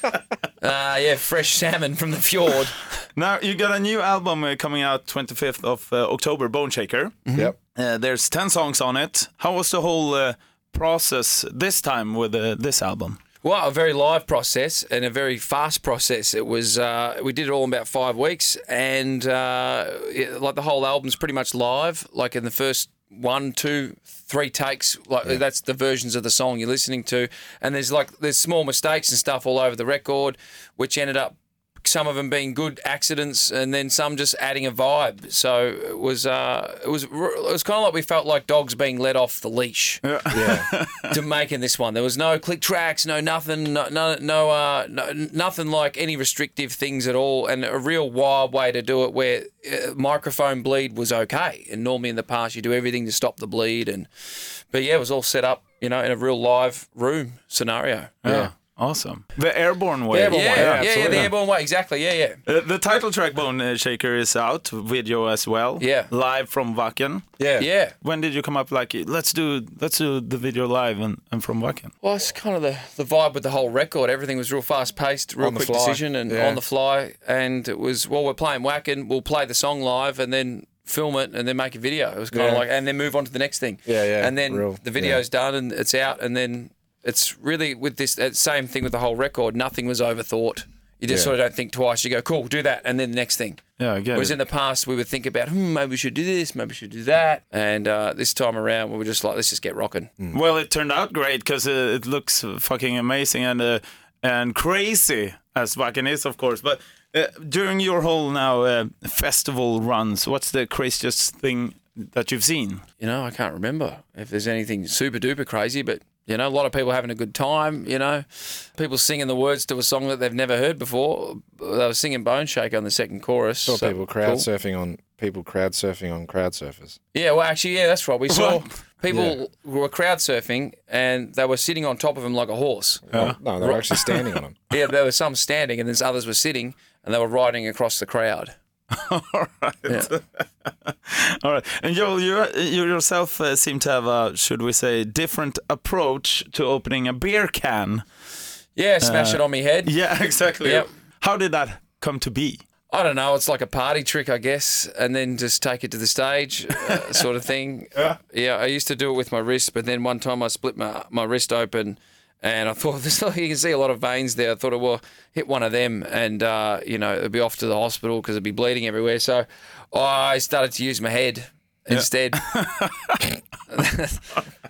Uh, yeah, fresh salmon from the fjord. Now you got a new album uh, coming out 25th of uh, October, Bone Shaker. mm-hmm. Yep. Uh, there's 10 songs on it. How was the whole uh, process this time with uh, this album? Well, a very live process and a very fast process. It was uh, we did it all in about five weeks, and uh, it- like the whole album's pretty much live. Like in the first one, two, three takes, like that's the versions of the song you're listening to, and there's like there's small mistakes and stuff all over the record, which ended up some of them being good accidents and then some just adding a vibe. So it was uh, it was it was kind of like we felt like dogs being let off the leash to making this one. There was no click tracks, no nothing, no no, no, uh, no nothing like any restrictive things at all, and a real wild way to do it where uh, microphone bleed was okay. And normally in the past you do everything to stop the bleed, and but yeah, it was all set up, you know, in a real live room scenario. Awesome. The Airborne Way. Airborne way. Yeah, yeah, yeah, absolutely. the airborne way, exactly. Yeah, yeah. Uh, the title track Bone uh, Shaker is out, video as well. Yeah. Live from Wacken. Yeah. Yeah. When did you come up like let's do let's do the video live and, and from Wacken? Well, it's kind of the, the vibe with the whole record. Everything was real fast paced, real On the Oh, quick fly. decision, and Yeah. on the fly. And it was well, we're playing Whacken, we'll play the song live, and then film it, and then make a video. It was kind Yeah. of like, and then move on to the next thing. Yeah, yeah, And then real, the video's done, and it's out, and then it's really with this that same thing with the whole record. Nothing was overthought. You just Yeah. sort of don't think twice. You go, cool, do that, and then the next thing. Yeah, I get Whereas it. in the past, we would think about, hmm, maybe we should do this, maybe we should do that. And uh, this time around, we were just like, let's just get rocking. Well, it turned out great because uh, it looks fucking amazing and uh, and crazy as Wacken is, of course. But uh, during your whole now uh, festival runs, what's the craziest thing that you've seen? you know, I can't remember if there's anything super duper crazy, but you know, a lot of people having a good time. You know, people singing the words to a song that they've never heard before. They were singing Bone Shaker on the second chorus. Saw so- people crowd cool. surfing on people crowd surfing on crowd surfers. Yeah, well, actually, yeah, that's right. We saw Well, people were crowd surfing and they were sitting on top of him like a horse. No, they were actually standing on them. Yeah, there were some standing and there's others were sitting and they were riding across the crowd. All right. All right. And Joel, you, you yourself uh, seem to have a, should we say, different approach to opening a beer can. Yeah, Uh, smash it on me head. Yeah, exactly. Yep. How did that come to be? I don't know. It's like a party trick, I guess, and then just take it to the stage, uh, sort of thing. Yeah. I used to do it with my wrist, but then one time I split my, my wrist open, and I thought there's like, you can see a lot of veins there. I thought, well, hit one of them, and uh, you know it'd be off to the hospital because it'd be bleeding everywhere. So I started to use my head instead.